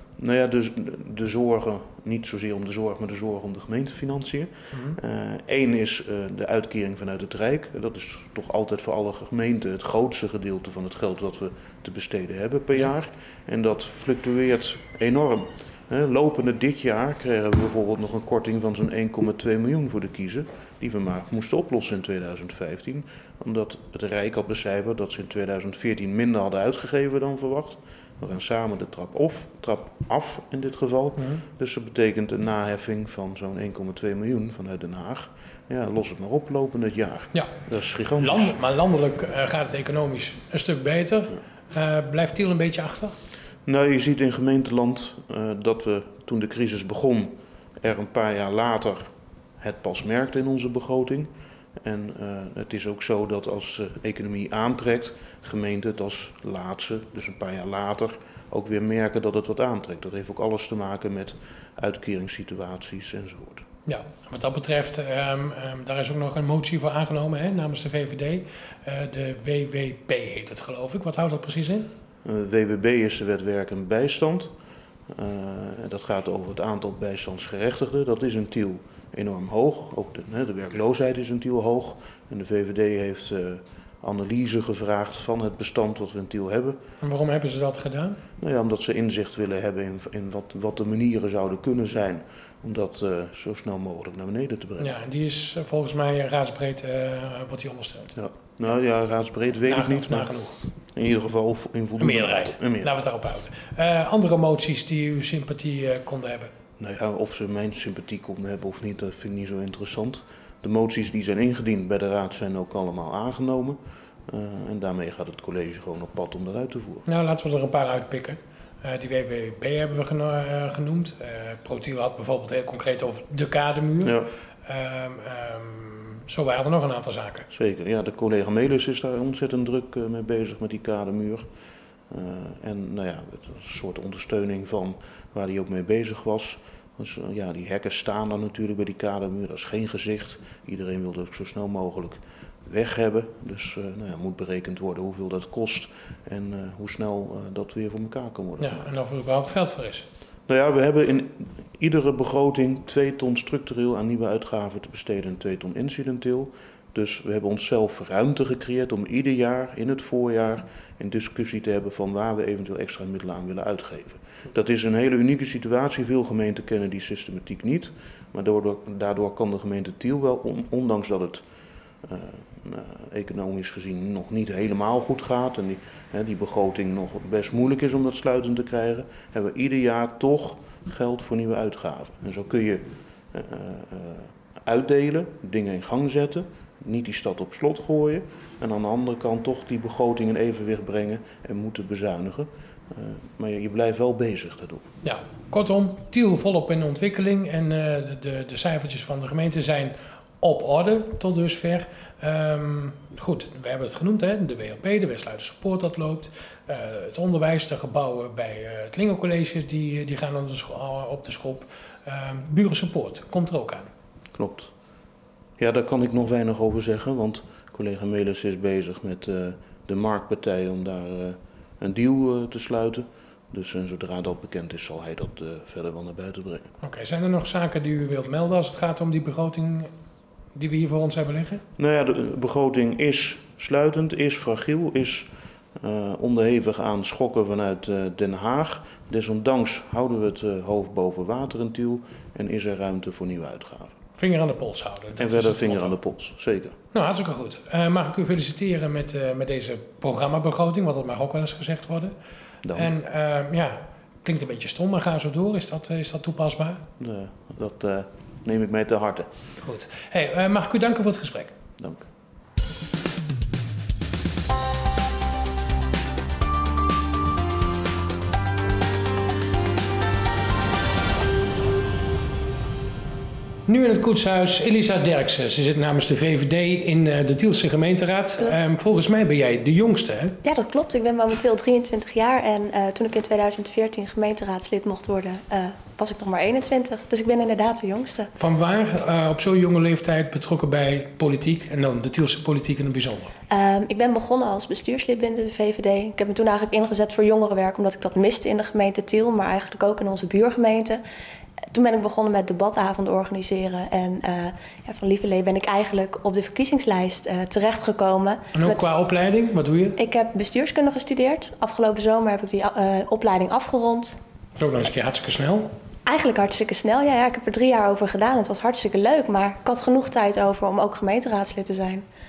Nou ja, dus de zorgen, niet zozeer om de zorg, maar de zorg om de gemeentefinanciën. Eén mm -hmm. uh, is uh, de uitkering vanuit het Rijk. Dat is toch altijd voor alle gemeenten het grootste gedeelte van het geld wat we te besteden hebben per jaar. En dat fluctueert enorm. Lopende dit jaar kregen we bijvoorbeeld nog een korting van zo'n 1,2 miljoen voor de kiezer. Die we maar moesten oplossen in 2015. Omdat het Rijk had becijferd dat ze in 2014 minder hadden uitgegeven dan verwacht. We gaan samen de trap, of, trap af in dit geval. Mm -hmm. Dus dat betekent een naheffing van zo'n 1,2 miljoen vanuit Den Haag. Ja, los het maar op, lopend het jaar. Ja. Dat is gigantisch. Land, maar landelijk uh, gaat het economisch een stuk beter. Ja. Uh, blijft Tiel een beetje achter? Nou, je ziet in gemeenteland uh, dat we toen de crisis begon, er een paar jaar later het pas merkten in onze begroting. En uh, het is ook zo dat als de economie aantrekt, gemeenten het als laatste, dus een paar jaar later, ook weer merken dat het wat aantrekt. Dat heeft ook alles te maken met uitkeringssituaties enzovoort. Ja, wat dat betreft, um, um, daar is ook nog een motie voor aangenomen hè, namens de VVD. Uh, de WWP heet het geloof ik. Wat houdt dat precies in? Uh, WWB is de wet werk en bijstand. Dat gaat over het aantal bijstandsgerechtigden. Dat is een Tiel enorm hoog. Ook de, hè, de werkloosheid is een Tiel hoog. En de VVD heeft uh, analyse gevraagd van het bestand wat we in Tiel hebben. En waarom hebben ze dat gedaan? Nou ja, omdat ze inzicht willen hebben in, in wat, wat de manieren zouden kunnen zijn om dat uh, zo snel mogelijk naar beneden te brengen. Ja, en die is volgens mij raadsbreed uh, wordt die ondersteund. Ja. Nou ja, raadsbreed weet ik Nagenoeg, niet. maar nagenoeg. In ieder geval in Een voldoende meerderheid. Een. Laten we het daarop houden. Eh, andere moties die uw sympathie eh, konden hebben? Nou ja, of ze mijn sympathie konden hebben of niet, dat vind ik niet zo interessant. De moties die zijn ingediend bij de raad zijn ook allemaal aangenomen. Eh, en daarmee gaat het college gewoon op pad om dat uit te voeren. Nou, laten we er een paar uitpikken. Eh, die WWB hebben we geno- eh, genoemd. Protiel had bijvoorbeeld heel concreet over de kademuur. Ja, Ehm, ehm, zo waren er nog een aantal zaken. zeker. Ja, de collega Melis is daar ontzettend druk mee bezig met die kademuur. En nou ja, een soort ondersteuning van waar hij ook mee bezig was. Dus, eh, ja, die hekken staan er natuurlijk bij die kademuur, dat is geen gezicht. Iedereen wil dat ook zo snel mogelijk weg hebben. Dus eh nou ja, moet berekend worden hoeveel dat kost en eh, hoe snel dat weer voor elkaar kan worden Ja, en of er überhaupt geld voor is. Nou ja, we hebben in iedere begroting 2 ton structureel aan nieuwe uitgaven te besteden en 2 ton incidenteel. Dus we hebben onszelf ruimte gecreëerd om ieder jaar in het voorjaar een discussie te hebben van waar we eventueel extra middelen aan willen uitgeven. Dat is een hele unieke situatie. Veel gemeenten kennen die systematiek niet. Maar daardoor, kan de gemeente Tiel wel, on- ondanks dat het eh, nou, economisch gezien nog niet helemaal goed gaat en die, hè, die begroting nog best moeilijk is om dat sluitend te krijgen, hebben we ieder jaar toch geld voor nieuwe uitgaven. En zo kun je eh, eh, eh, uitdelen, dingen in gang zetten, niet die stad op slot gooien en aan de andere kant toch die begroting in evenwicht brengen en moeten bezuinigen. Eh, maar je, je blijft wel bezig daardoor. Ja, kortom, Tiel volop in ontwikkeling en eh, de, de, cijfertjes van de gemeente zijn op orde tot dusver. Ehm, goed, we hebben het genoemd, hè? de WLP, de Westluiden Support dat loopt. Eh, het onderwijs, de gebouwen bij het Lingo College, die, die gaan aan de scho- op de schop. Ehm Buren Support komt er ook aan. Klopt. Ja, daar kan ik nog weinig over zeggen, want collega Melis is bezig met de marktpartij om daar een deal eh, te sluiten. Dus en zodra dat bekend is, zal hij dat eh, verder wel naar buiten brengen. Oké, zijn er nog zaken die u wilt melden als het gaat om die begroting die we hier voor ons hebben liggen? Nou ja, de begroting is sluitend, is fragiel, is eh, onderhevig aan schokken vanuit eh, Den Haag. Desondanks houden we het eh, hoofd boven water in Tiel en is er ruimte voor nieuwe uitgaven. Vinger aan de pols houden. dat en verder vinger motto. aan de pols, zeker. Nou, hartstikke goed. Eh, mag ik u feliciteren met, eh, met deze programmabegroting, want dat mag ook wel eens gezegd worden. Dank. En eh, ja, klinkt een beetje stom, maar ga zo door. Is dat, is dat toepasbaar? Dat neem ik mij te harte. Goed. Hey, mag ik u danken voor het gesprek? Dank. Nu in het koetshuis Elisa Derksen. Ze zit namens de VVD in eh, de Tielse gemeenteraad. Ehm, volgens mij ben jij de jongste, hè? Ja, dat klopt. Ik ben momenteel 23 jaar en eh, toen ik in 2014 gemeenteraadslid mocht worden, eh, was ik nog maar 21. Dus ik ben inderdaad de jongste. Van waar op zo'n jonge leeftijd betrokken bij politiek en dan de Tielse politiek in het bijzonder? Ehm, ik ben begonnen als bestuurslid binnen de VVD. Ik heb me toen eigenlijk ingezet voor jongerenwerk, omdat ik dat miste in de gemeente Tiel, maar eigenlijk ook in onze buurgemeente. Toen ben ik begonnen met debatavonden organiseren. En eh, ja, van Lieverlee ben ik eigenlijk op de verkiezingslijst eh, terechtgekomen. En ook Met- qua opleiding, wat doe je? Ik heb bestuurskunde gestudeerd. Afgelopen zomer heb ik die eh, opleiding afgerond. Dat is ook nog eens een keer hartstikke snel. Eigenlijk hartstikke snel. Ja, ja, ik heb er drie jaar over gedaan. Het was hartstikke leuk, maar ik had genoeg tijd over om ook gemeenteraadslid te zijn.